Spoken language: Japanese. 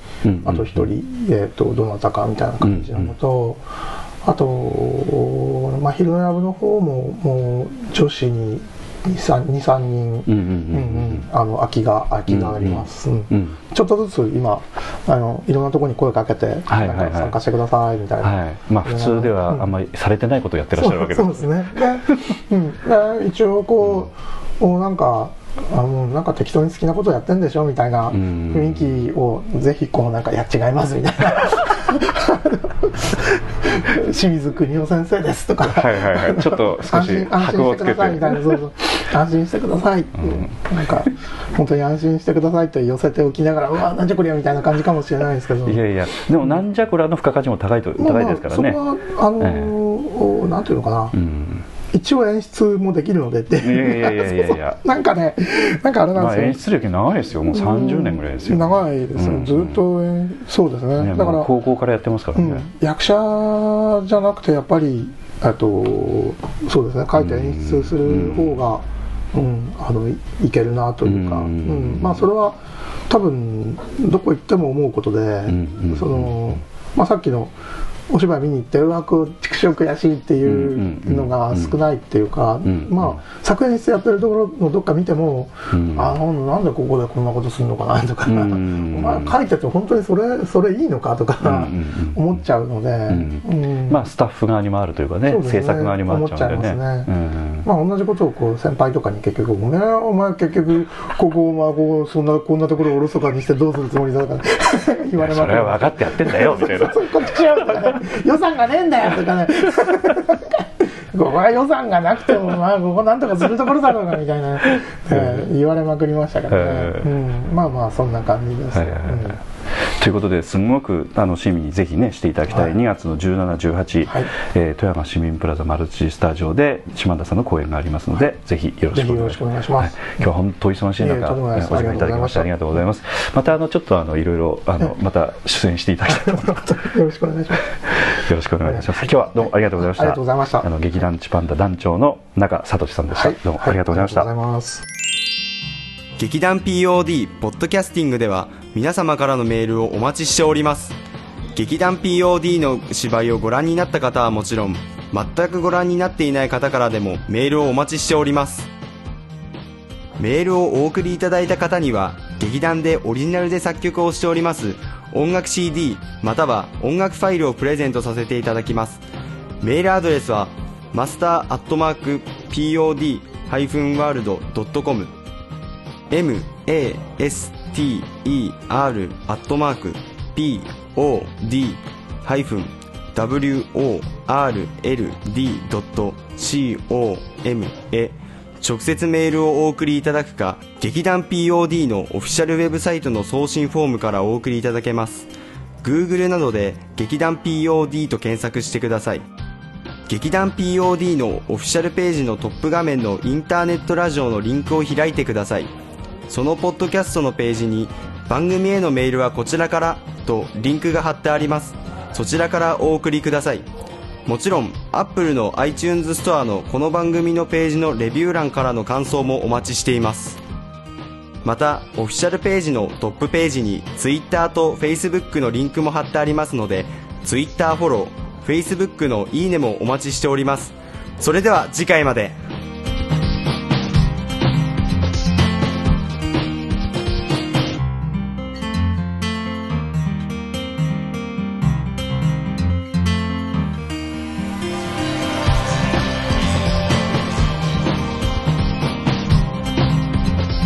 うんあと一人、えっとどなたかみたいな感じなのと、あと、まあ、昼のやぶの方ももう女子に23人、あの空きが空きがあります、うんうん。ちょっとずつ今あのいろんなところに声かけて、はいはいはい、参加してくださいみたいな、はい、まあ普通ではあんまりされてないことをやってらっしゃるわけです、そうですね。で、うん、一応こう、うん、なんかあのなんか適当に好きなことやってんでしょみたいな雰囲気をぜひこうなんかやっ違いますみたいな 清水邦夫先生ですとか。はいはいはい。ちょっと少し箔をつけて。みたいなそうそう。安心してくださいって、う。ん、なんか本当に安心してくださいと寄せておきながらうわなんじゃこりゃみたいな感じかもしれないですけど。いやいや。でもなんじゃこりゃの付加価値も高いと、高いですからね、まあ、そこはあのーええ、なんていうのかな、うん一応演出もできるのでって。いやいやいやいやいや。なんかねなんかあれなんですよ、まあ、演出歴長いですよ。もう30年ぐらいですよ、長いですよ、うん、ずっとそうですね、ね、だから高校からやってますからね、うん、役者じゃなくてやっぱりあとそうですね。書いて演出する方が、うん、うん、あのいけるなというか、うん。まあそれは多分どこ行っても思うことで、そのまあ、さっきのお芝居見に行ってうわこう畜生悔しいっていうのが少ないっていうか、まあ作演室やってるところのどっか見ても、うん、あなんでここでこんなことするのかなとか、お前書いてて本当にそれそれいいのかとか思っちゃうので、まあスタッフ側にもあるというかね、ね、制作側にもあっちゃうんでね。ね、まあ同じことをこう先輩とかに結局「ねお前結局ここお前こうそんなこんなところをおろそかにしてどうするつもりだ」とか 言われます。それは分かってやってんだよみたいな。予算がねえんだよとかね。ここは予算がなくてもまあここなんとかするところだろうなみたいな、えー、言われまくりましたからね、うん、まあまあそんな感じです、はいはいはい。うんということですごく楽しみにぜひねしていただきたい、はい、2月の17、18、はい、えー、富山市民プラザマルチスタジオで島田さんの公演がありますので、はい、ぜひよろしくお願いします。はい、今日は本当忙しい中、お時間いただきましてありがとうございます。またあのちょっとあのいろいろあのまた出演していただきたいと思います。よろしくお願いします。よろしくお願いします。今日はどうもありがとうございました。ありがとうございました。あの劇団チパンダ団長の中聡さんでした。どうもありがとうございました。ありがとうございます。劇団 POD ポッドキャスティングでは皆様からのメールをお待ちしております。劇団 POD の芝居をご覧になった方はもちろん全くご覧になっていない方からでもメールをお待ちしております。メールをお送りいただいた方には劇団でオリジナルで作曲をしております音楽 CD または音楽ファイルをプレゼントさせていただきます。メールアドレスはマスターアットマーク POD-world.com MAST トマーク pod ハイフン world.com へ直接メールをお送りいただくか劇団 POD のオフィシャルウェブサイトの送信フォームからお送りいただけます。Google などで劇団 POD と検索してください。劇団 POD のオフィシャルページのトップ画面のインターネットラジオのリンクを開いてください。そのポッドキャストのページに番組へのメールはこちらからとリンクが貼ってあります。そちらからお送りください。もちろん Apple の iTunes ストアのこの番組のページのレビュー欄からの感想もお待ちしています。またオフィシャルページのトップページに Twitter と Facebook のリンクも貼ってありますので Twitter フォロー Facebook のいいねもお待ちしております。それでは次回まで。